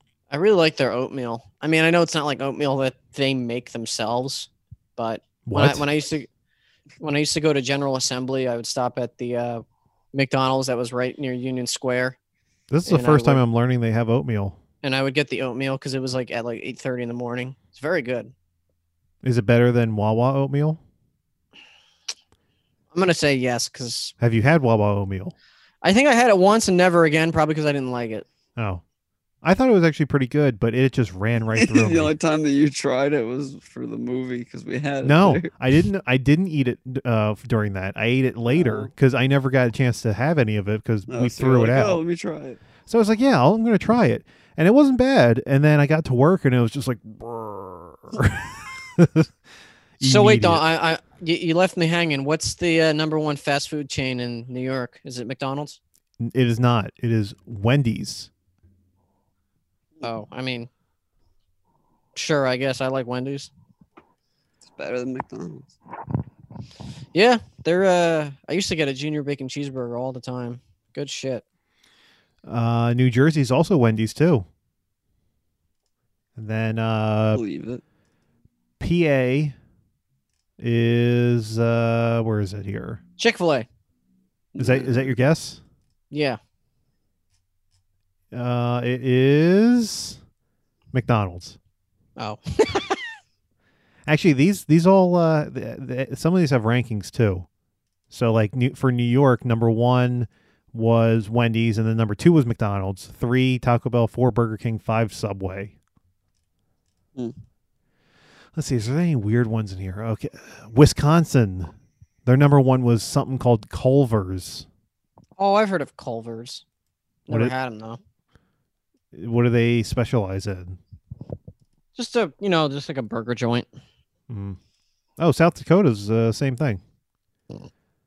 I really like their oatmeal. I mean, I know it's not like oatmeal that they make themselves, but When I, What? when I used to when I used to go to General Assembly, I would stop at the uh, McDonald's that was right near Union Square, This is the and I first time would- I'm learning they have oatmeal. and I would get the oatmeal because it was like at like eight thirty in the morning. It's very good. Is it better than Wawa oatmeal? I'm gonna say yes because Have you had Wawa oatmeal? I think I had it once and never again, probably because I didn't like it. Oh, I thought it was actually pretty good, but it just ran right through. the me. only time that you tried it was for the movie because we had it No, there. I didn't. I didn't eat it uh, during that. I ate it later Oh. because I never got a chance to have any of it because Oh, we so you're threw like, it out. Oh, let me try it. So I was like, yeah, I'll- I'm going to try it. And it wasn't bad. And then I got to work and it was just like, So wait, Don, Immediate. I, I you, you left me hanging. What's the uh, number one fast food chain in New York? Is it McDonald's? It is not. It is Wendy's. Oh, I mean, sure, I guess I like Wendy's. It's better than McDonald's. Yeah, they're. Uh, I used to get a junior bacon cheeseburger all the time. Good shit. Uh, New Jersey's also Wendy's too. And then uh, Believe it. PA is uh, where is it here? Chick Fil A. Is that is that your guess? Yeah. Uh, it is McDonald's. Oh. Actually, these these all uh, th- th- some of these have rankings too. So like new, for New York, number one was Wendy's, and then number two was McDonald's. Three Taco Bell, four Burger King, five Subway. Hmm. Let's see, is there any weird ones in here? Okay, Wisconsin, their number one was something called Culver's. Oh, I've heard of Culver's. What Never it- had them though. What do they specialize in? Just a you know, just like a burger joint. Mm. Oh, South Dakota's uh, same thing. Hmm.